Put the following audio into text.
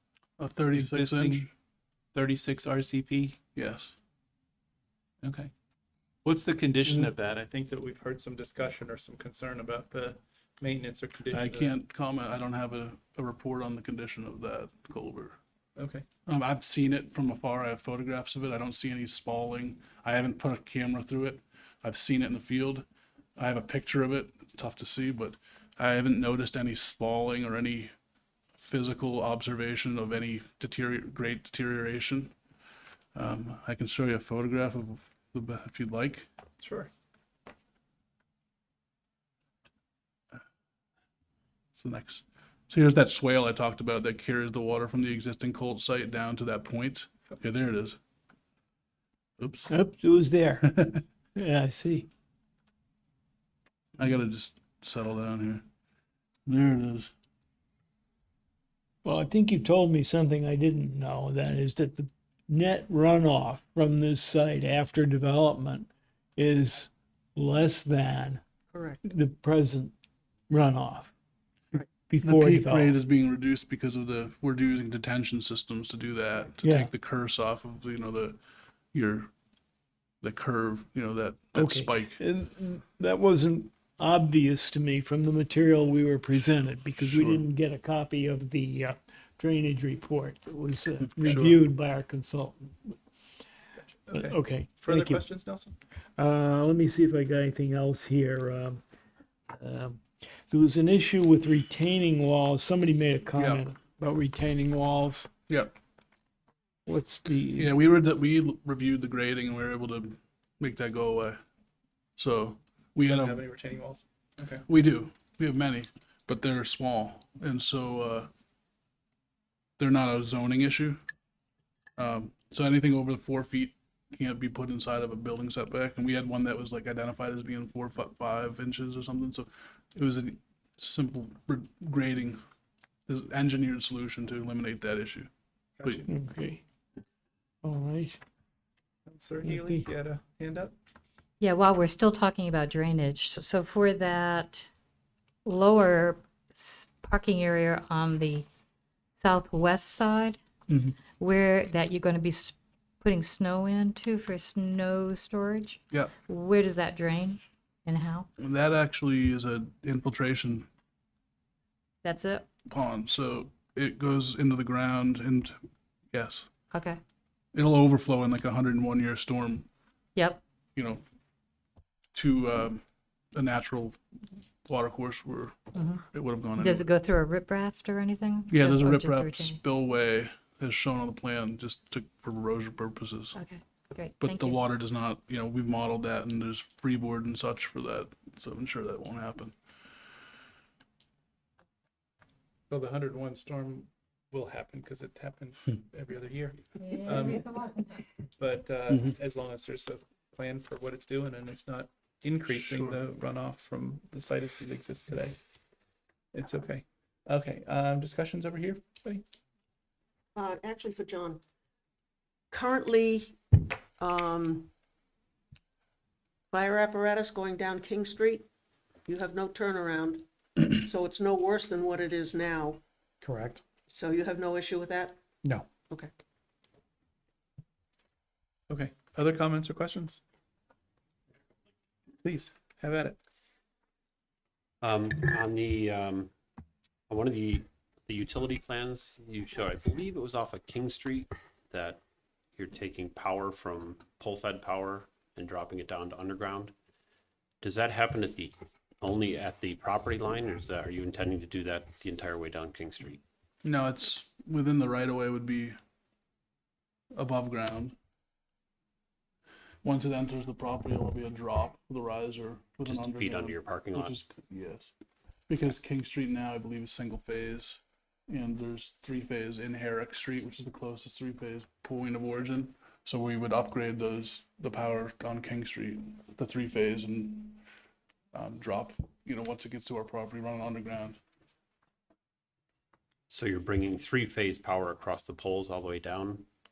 a 36 inch, Existing. 36 RCP? yes. Okay. What's the condition of that? I think that we've heard some discussion or some concern about the maintenance or condition. I of that. can't comment, I don't have a, a report on the condition of that culvert. Okay. Um, I've seen it from afar. I have photographs of it. I don't see any spalling. I haven't put a camera through it. I've seen it in the field. I have a picture of it. It's tough to see, but I haven't noticed any spalling or any physical observation of any deterior- great deterioration. Um, I can show you a photograph of the b- if you'd like. Sure. So next, so here's that swale I talked about that carries the water from the existing cult site down to that point. Okay, there it is. Oops. Oops, it was there. Yeah, I see. I gotta just settle down here. There it is. Well, I think you told me something I didn't know, that is that the net runoff from this site after development is less than Correct. the present runoff The before peak rate development. is being reduced because of the we're using detention systems to do that to Yeah. take the curse off of you know the your the curve you know that that Okay. spike. And that wasn't obvious to me from the material we were presented, because we Sure. didn't get a copy of the uh, drainage report that was uh, reviewed by our consultant. But, Okay. Okay. Further Uh, oh, thank you. questions, Nelson? Uh, let me see if I got anything else here. Um, um, There was an issue with retaining walls. Somebody made a comment about retaining walls. Yeah, What's the, yeah. We were that we reviewed the grading and we were able to make that go away. So we had Do a you have any retaining walls? Okay. We do. We have many, but they're small, and so uh, they're not a zoning issue. Um, so anything over the four feet can't be put inside of a building setback. And we had one that was like identified as being four foot five inches or something. So it was a simple re- grading, this engineered solution to eliminate that issue. But Gotcha. okay. All right. Sir Healy, you had a hand up? Yeah, while we're still talking about drainage, s- so for that lower s- parking area on the southwest side, Mhm. where that you're going to be s- putting snow into for snow storage, yeah, where does that drain and how? that actually is a infiltration That's it? pond. So it goes into the ground, and yes, Okay, it'll overflow in like a 101 year storm yep, you know to um, a natural water course where Mm-hmm. it would have gone anyway. does it go through a riprap or anything? yeah there's a Or just riprap retaining? spillway as shown on the plan just to, for erosion purposes Okay, great, but thank the you. water does not you know we've modeled that and there's freeboard and such for that so i'm sure that won't happen Well, the 101 storm will happen because it happens every other year. Yeah, um, raise the water. But uh, as long as there's a plan for what it's doing and it's not increasing Sure. the runoff from the site as it exists today, it's okay. Okay, um, discussions over here, buddy? Uh, actually for John. Currently, um, fire apparatus going down King Street, you have no turnaround, so it's no worse than what it is now. Correct. So you have no issue with that? No. Okay. Okay, other comments or questions? Please, have at it. Um, on the, um, on one of the, the utility plans you showed, I believe it was off of King Street that you're taking power from pole fed power and dropping it down to underground. Does that happen at the, only at the property line or is that, are you intending to do that the entire way down King Street? no it's within the right of way would be above ground once it enters the property it will be a drop with a riser with an Just to underground. feed under your parking Which lot? is, yes, because King Street now, I believe, is single phase, and there's three phase in Herrick Street, which is the closest three phase point of origin. So we would upgrade those the power on King Street, the three phase, and um, drop. You know, once it gets to our property, run it underground. So you're bringing three phase power across the poles all the way down